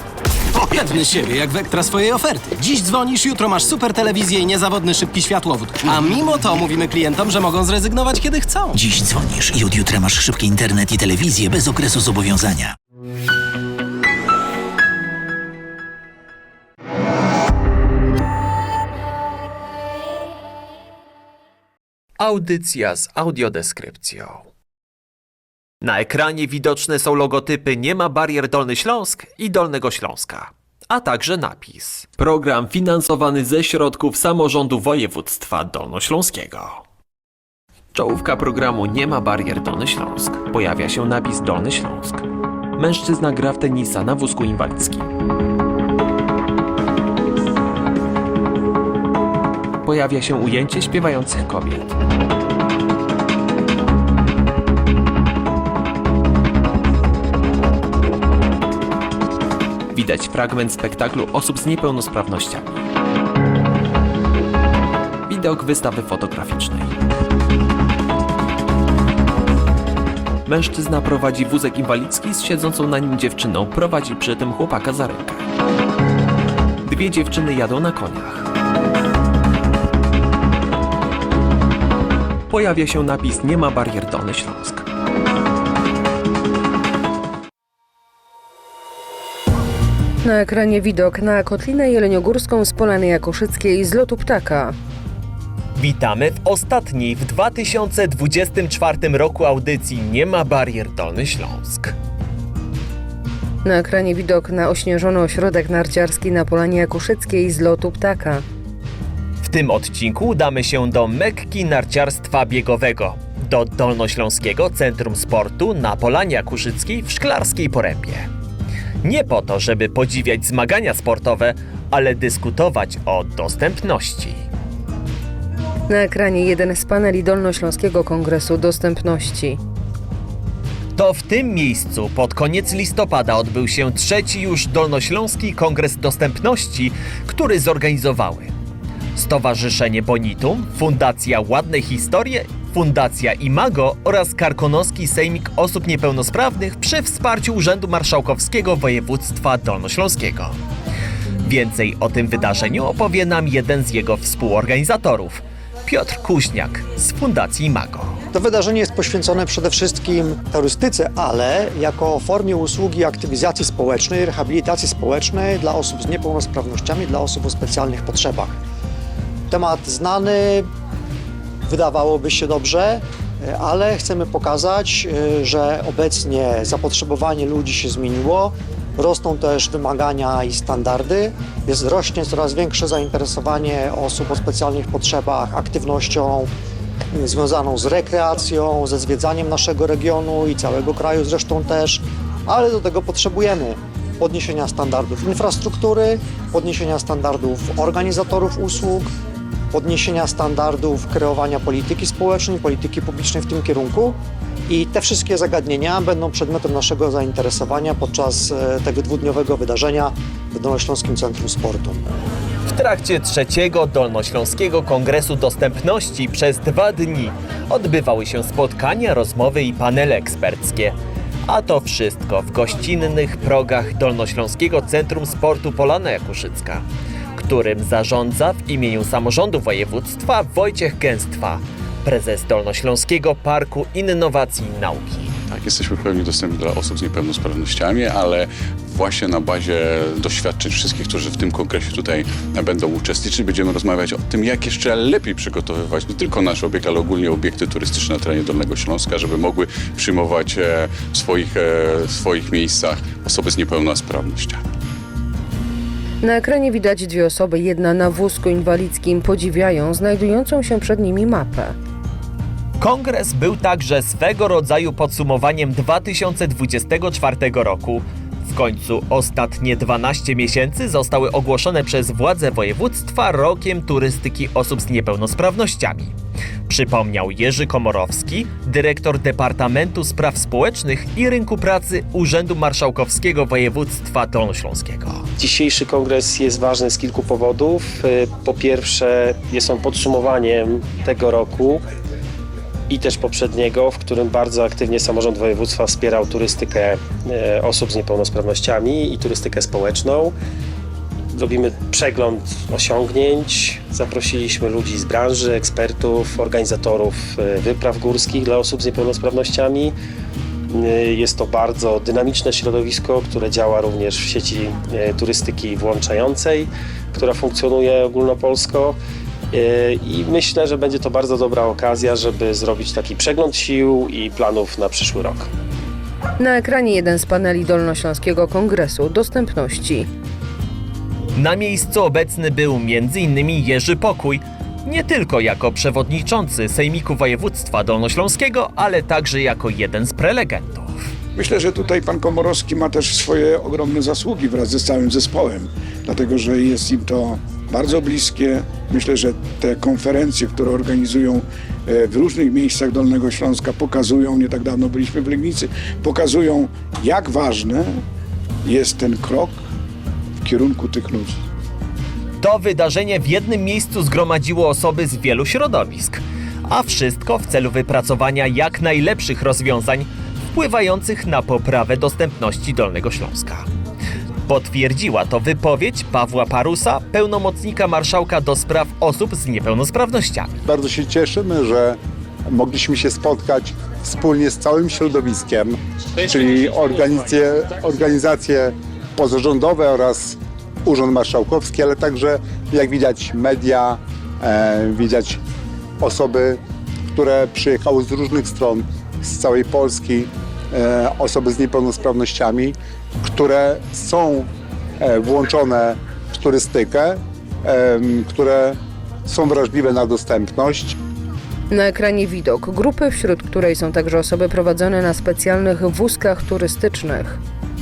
Powiedz, Pewny siebie, jak wektra swojej oferty. Dziś dzwonisz, jutro masz super telewizję i niezawodny szybki światłowód. A mimo to mówimy klientom, że mogą zrezygnować kiedy chcą. Dziś dzwonisz i od jutra masz szybki internet i telewizję bez okresu zobowiązania. Audycja z audiodeskrypcją. Na ekranie widoczne są logotypy Nie ma barier Dolny Śląsk i Dolnego Śląska, a także napis. Program finansowany ze środków samorządu województwa dolnośląskiego. Czołówka programu Nie ma barier Dolny Śląsk. Pojawia się napis Dolny Śląsk. Mężczyzna gra w tenisa na wózku inwalidzkim. Pojawia się ujęcie śpiewających kobiet. Widać fragment spektaklu osób z niepełnosprawnościami. Widok wystawy fotograficznej. Mężczyzna prowadzi wózek inwalidzki z siedzącą na nim dziewczyną, prowadzi przy tym chłopaka za rękę. Dwie dziewczyny jadą na koniach. Pojawia się napis Nie ma barier Dolny Śląsk. Na ekranie widok na Kotlinę Jeleniogórską z Polany Jakoszyckiej z lotu ptaka. Witamy w ostatniej w 2024 roku audycji Nie ma barier Dolny Śląsk. Na ekranie widok na ośnieżony ośrodek narciarski na Polanie Jakoszyckiej z lotu ptaka. W tym odcinku udamy się do Mekki narciarstwa biegowego, do Dolnośląskiego Centrum Sportu na Polanie Jakuszyckiej w Szklarskiej Porębie. Nie po to, żeby podziwiać zmagania sportowe, ale dyskutować o dostępności. Na ekranie jeden z paneli Dolnośląskiego Kongresu Dostępności. To w tym miejscu pod koniec listopada odbył się trzeci już Dolnośląski Kongres Dostępności, który zorganizowały Stowarzyszenie Bonitum, Fundacja Ładne Historie, Fundacja Imago oraz Karkonoski Sejmik Osób Niepełnosprawnych przy wsparciu Urzędu Marszałkowskiego Województwa Dolnośląskiego. Więcej o tym wydarzeniu opowie nam jeden z jego współorganizatorów, Piotr Kuźniak z Fundacji Imago. To wydarzenie jest poświęcone przede wszystkim turystyce, ale jako formie usługi aktywizacji społecznej, rehabilitacji społecznej dla osób z niepełnosprawnościami, dla osób o specjalnych potrzebach. Temat znany, wydawałoby się dobrze, e, ale chcemy pokazać, e, że obecnie zapotrzebowanie ludzi się zmieniło, rosną też wymagania i standardy, jest, rośnie coraz większe zainteresowanie osób o specjalnych potrzebach aktywnością y, związaną z rekreacją, ze zwiedzaniem naszego regionu i całego kraju zresztą też, ale do tego potrzebujemy podniesienia standardów infrastruktury, podniesienia standardów organizatorów usług, podniesienia standardów kreowania polityki społecznej, polityki publicznej w tym kierunku. I te wszystkie zagadnienia będą przedmiotem naszego zainteresowania podczas e, tego dwudniowego wydarzenia w Dolnośląskim Centrum Sportu. W trakcie trzeciego Dolnośląskiego Kongresu Dostępności przez dwa dni odbywały się spotkania, rozmowy i panele eksperckie. A to wszystko w gościnnych progach Dolnośląskiego Centrum Sportu Polana Jakuszycka, którym zarządza w imieniu samorządu województwa Wojciech Gęstwa, prezes Dolnośląskiego Parku Innowacji i Nauki. Tak, jesteśmy pełni dostępni dla osób z niepełnosprawnościami, ale właśnie na bazie doświadczeń wszystkich, którzy w tym kongresie tutaj będą uczestniczyć, będziemy rozmawiać o tym, jak jeszcze lepiej przygotowywać nie tylko nasz obiekt, ale ogólnie obiekty turystyczne na terenie Dolnego Śląska, żeby mogły przyjmować e, w swoich, e, w swoich miejscach osoby z niepełnosprawnościami. Na ekranie widać dwie osoby, jedna na wózku inwalidzkim podziwiają znajdującą się przed nimi mapę. Kongres był także swego rodzaju podsumowaniem 2024 roku. W końcu ostatnie 12 miesięcy zostały ogłoszone przez władze województwa rokiem turystyki osób z niepełnosprawnościami. Przypomniał Jerzy Komorowski, dyrektor Departamentu Spraw Społecznych i Rynku Pracy Urzędu Marszałkowskiego Województwa Dolnośląskiego. Dzisiejszy kongres jest ważny z kilku powodów. Y, Po pierwsze, jest on podsumowaniem tego roku. i też poprzedniego, w którym bardzo aktywnie samorząd województwa wspierał turystykę e, osób z niepełnosprawnościami i turystykę społeczną. Robimy przegląd osiągnięć. Zaprosiliśmy ludzi z branży, ekspertów, organizatorów e, wypraw górskich dla osób z niepełnosprawnościami. E, Jest to bardzo dynamiczne środowisko, które działa również w sieci e, turystyki włączającej, która funkcjonuje ogólnopolsko. I myślę, że będzie to bardzo dobra okazja, żeby zrobić taki przegląd sił i planów na przyszły rok. Na ekranie jeden z paneli Dolnośląskiego Kongresu Dostępności. Na miejscu obecny był m.in. Jerzy Pokój, nie tylko jako przewodniczący Sejmiku Województwa Dolnośląskiego, ale także jako jeden z prelegentów. Myślę, że tutaj pan Komorowski ma też swoje ogromne zasługi wraz ze całym zespołem, dlatego że jest im to bardzo bliskie. Myślę, że te konferencje, które organizują e, w różnych miejscach Dolnego Śląska pokazują, nie tak dawno byliśmy w Legnicy, pokazują jak ważny jest ten krok kierunku tych ludzi. To wydarzenie w jednym miejscu zgromadziło osoby z wielu środowisk, a wszystko w celu wypracowania jak najlepszych rozwiązań wpływających na poprawę dostępności Dolnego Śląska. Potwierdziła to wypowiedź Pawła Parusa, pełnomocnika marszałka do spraw osób z niepełnosprawnościami. Bardzo się cieszymy, że mogliśmy się spotkać wspólnie z całym środowiskiem, czyli organizacje, organizacje pozarządowe oraz Urząd Marszałkowski, ale także jak widać media, e, widać osoby, które przyjechały z różnych stron, z całej Polski, e, osoby z niepełnosprawnościami, które są e, włączone w turystykę, em, które są wrażliwe na dostępność. Na ekranie widok grupy, wśród której są także osoby prowadzone na specjalnych wózkach turystycznych.